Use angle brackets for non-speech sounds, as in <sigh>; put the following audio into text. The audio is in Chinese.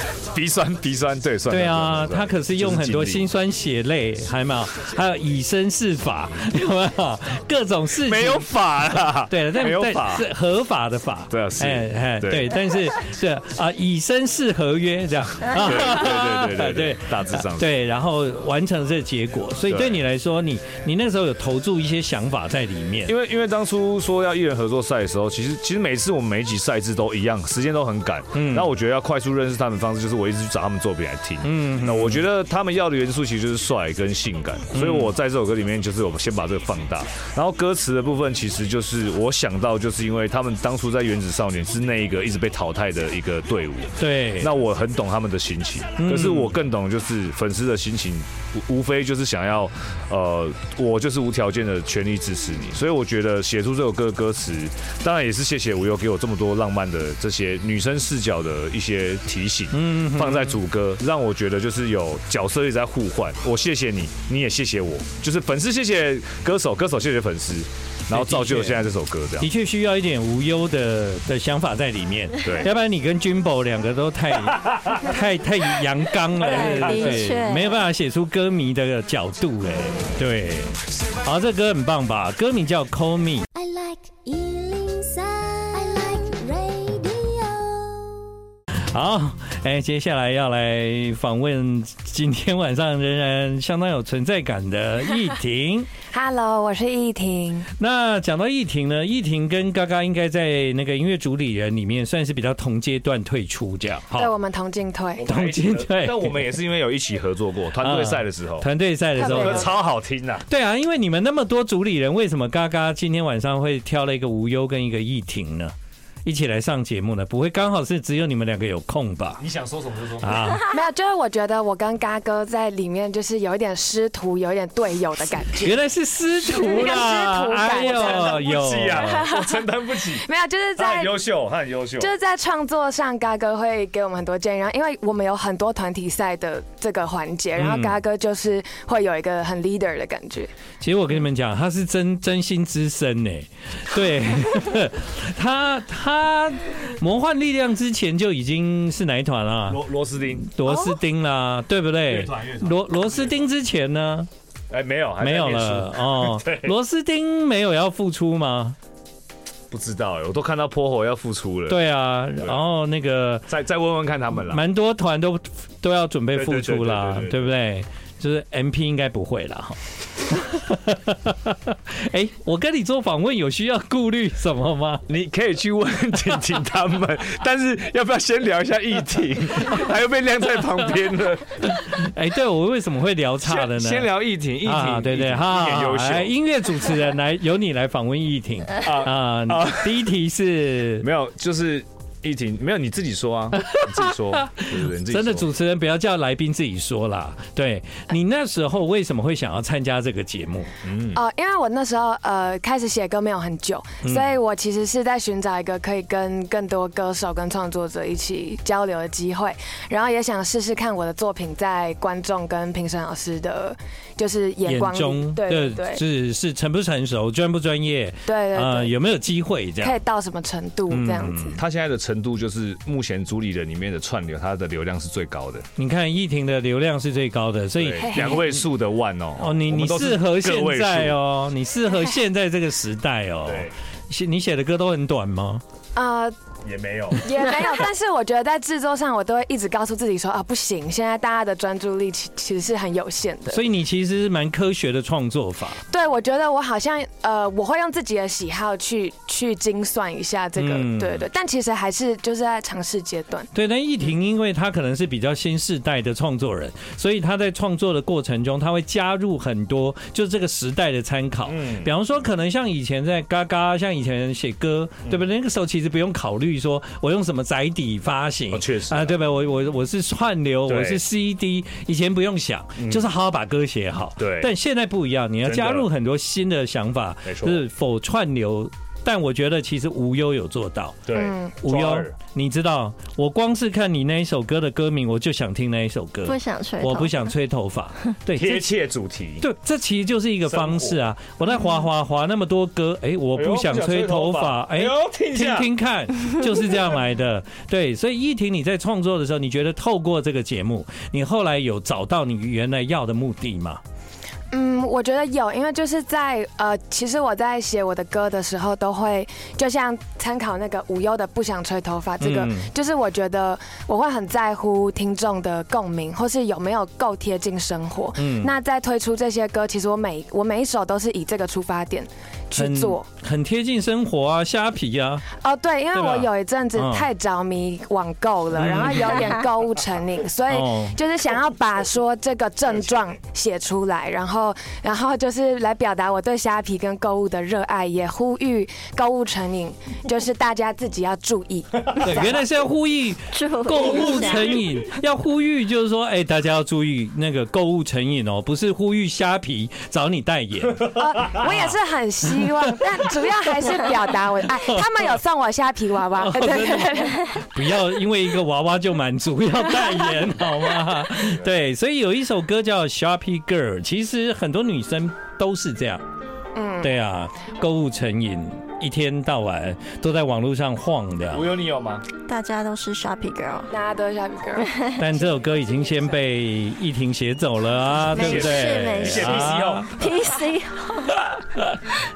鼻酸鼻酸，对，算了对啊算了，算他了可是用很多就是尽辛力酸血泪，还有没有？还有以身试法， <laughs> 有没有？各种事情啊没有。法啦，对了，但没有但法，是合法的法， <laughs> 哎对啊是对对，但 <laughs> 是是啊，以身试合约这样，啊对对对对对对啊对，大致上是对，然后完成这个结果，所以对对你来说，你你那时候有投注一些想法在里面，因为因为当初说要艺人合作赛的时候，其实其实每次我们每一集赛制都一样，时间都很赶。嗯，那我觉得要快速认识他们的方式，就是我一直去找他们作品来听。嗯，那我觉得他们要的元素其实就是帅跟性感，所以我在这首歌里面就是我们先把这个放大，然后歌词的部分其实就是我想到，就是因为他们当初在原子少年是那一个一直被淘汰的一个队伍，对，那我很懂他们的心情，可是我更懂就是粉丝的心情，无无非就是想要，呃，我就是无条件的全力支持你，所以我觉得写出这首歌的歌词，当然也是谢谢无忧给我这么多浪漫的这些女生视角的一些提醒，嗯，放在主歌，让我觉得就是有角色一直在互换，我谢谢你，你也谢谢我，就是粉丝谢谢歌手，歌手谢谢粉丝，然后造就现在这首歌这 <laughs> 样的，确需要一点无忧的的想法在里面，对要不然你跟 Jimbo 两个都 <laughs> 太太太阳刚了，对的确没有办法写出歌迷的角度哎，对，好，这歌很棒吧？歌名叫 Call Me。 I like Ealing Sound. I like radio. 好，哎，接下来要来访问今天晚上仍然相当有存在感的易婷。 Hello，我是易婷。那讲到易婷呢，易婷跟嘎嘎应该在那个音乐主理人里面算是比较同阶段退出这样。好对，我们同进退，同进退但我们也是因为有一起合作过团队赛的时候，团队赛的时候特歌别，超好听呐、对啊，因为你们那么多主理人，为什么嘎嘎今天晚上会挑了一个无忧跟一个易婷呢？一起来上节目呢？不会刚好是只有你们两个有空吧？你想说什么就说什么。啊，没有，就是我觉得我跟嘎哥在里面就是有一点师徒，有一点队友的感 <laughs> 觉。原来是师徒啦！是那个师徒感哎呦，有是啊呀，我承担不起。没有，就是他 <laughs> 在很优秀，他很优秀就。是在创作上，嘎哥会给我们很多建议，然后因为我们有很多团体赛的这个环节，然后嘎哥就是会有一个很 leader 的感觉。其实我跟你们讲，他是真真心之身 <laughs> 呢。对， <laughs> 他他魔幻力量之前就已经是哪一团啊？螺螺丝钉，螺丝钉啦，对不乐对？团乐团螺螺丝钉之前呢？哎，没有，还在没有念书了，哦 <laughs> 对。螺丝钉没有要付出吗？不知道哎，我都看到泼火要复出了。，对啊，然后那个再再问问看他们啦。蛮多团都都要准备付出啦，啊对对对对对对对不对？就是 MP 应该不会啦。 <laughs> 哈。 <laughs> 哎、我跟你做访问有需要顾虑什么吗？你可以去问婷婷他们，但是要不要先聊一下议题？ <laughs> 还又被晾在旁边了。哎、对我为什么会聊差的呢？先先聊议题，议啊，题，对对，议题哈一点优，秀。哎音乐主持 <laughs> 啊啊人来，由你来访问易婷啊。第一题是没有，就是一婷，没有你自己说啊，你自己 <laughs> 说，对对对，你自己说真的主持人不要叫来宾自己说啦。对你那时候为什么会想要参加这个节目？呃，因为我那时候呃开始写歌没有很久，所以我其实是在寻找一个可以跟更多歌手跟创作者一起交流的机会，然后也想试试看我的作品在观众跟评审老师的就是眼光里中对对对是是成不成熟，专不专业，对呃，对有没有机会这对，可样以？到什么程度这样子？他现在的程度就是目前主理人里面的串流，他的流量是最高的，你看依婷的流量是最高的，所以对，两位数的万哦。哦，你我你们都是适合现个位在数。哦，你适合现在这个时代哦。 <laughs> 对，写你写的歌都很短吗？呃，也 <laughs> 没有。也没有，但是我觉得在制作上，我都会一直告诉自己说啊，不行，现在大家的专注力其其实是很有限的。所以你其实是蛮科学的创作法。对，我觉得我好像呃，我会用自己的喜好去去精算一下这个，嗯对对，但其实还是就是在尝试阶段。对，但依婷因为她可能是比较新世代的创作人，所以她在创作的过程中，她会加入很多就这个时代的参考。嗯比方说，可能像以前在嘎嘎，像以前写歌，嗯对不对？那个时候其实不用考虑说我用什么载体发行，哦确实啊，对吧？我我我是串流，对嗯我是 CD，以前不用想，就是好好把歌写好。对但现在不一样，你要真的加入很多新的想法，没错就是否串流。但我觉得其实无忧有做到，对嗯，无抓忧耳，你知道，我光是看你那一首歌的歌名，我就想听那一首歌不，想吹，我不想。吹头发。 <laughs> 对，贴这切主题。对，这其实就是一个方式啊。我在滑滑滑那么多歌，哎，我哎呦不想吹头发，哎哎呦，，听一听下，听看， <laughs> 就是这样来的。对，所以依婷，你在创作的时候，你觉得透过这个节目，你后来有找到你原来要的目的吗？嗯，我觉得有，因为就是在呃，其实我在写我的歌的时候，都会就像参考那个无忧的《不想吹头发》这个，嗯就是我觉得我会很在乎听众的共鸣，或是有没有够贴近生活。嗯那在推出这些歌，其实我每我每一首都是以这个出发点去很做。很贴近生活啊，虾皮啊，哦，对，因为对吧我有一阵子嗯太着迷网购了，然后有点购物 <laughs> 成瘾，所以哦就是想要把说这个症状写出来，然后然后就是来表达我对虾皮跟购物的热爱，也呼吁购物成瘾，就是大家自己要注 <laughs> 意。对，原来是要呼吁 <laughs> <laughs> 住购物一下成瘾，要呼吁就是说，哎、大家要注意那个购物成瘾哦，不是呼吁虾皮找你代言，呃，我也是很希望，但主要还是表达我的 <laughs> 爱。他们有送我虾皮娃哦娃，对对对。不要因为一个娃娃就满足，要代言好吗？对，所以有一首歌叫《Shopping Girl》，其实很多女生都是这样，嗯，对啊，购物成瘾，一天到晚都在网络上晃 <laughs> 的啊、无忧你有吗？大家都是 shopping girl， <laughs> 大家都是虾皮 girl，但这首歌已经先被依婷写走了啊，对不没事对？没事写 PC 哦啊 PC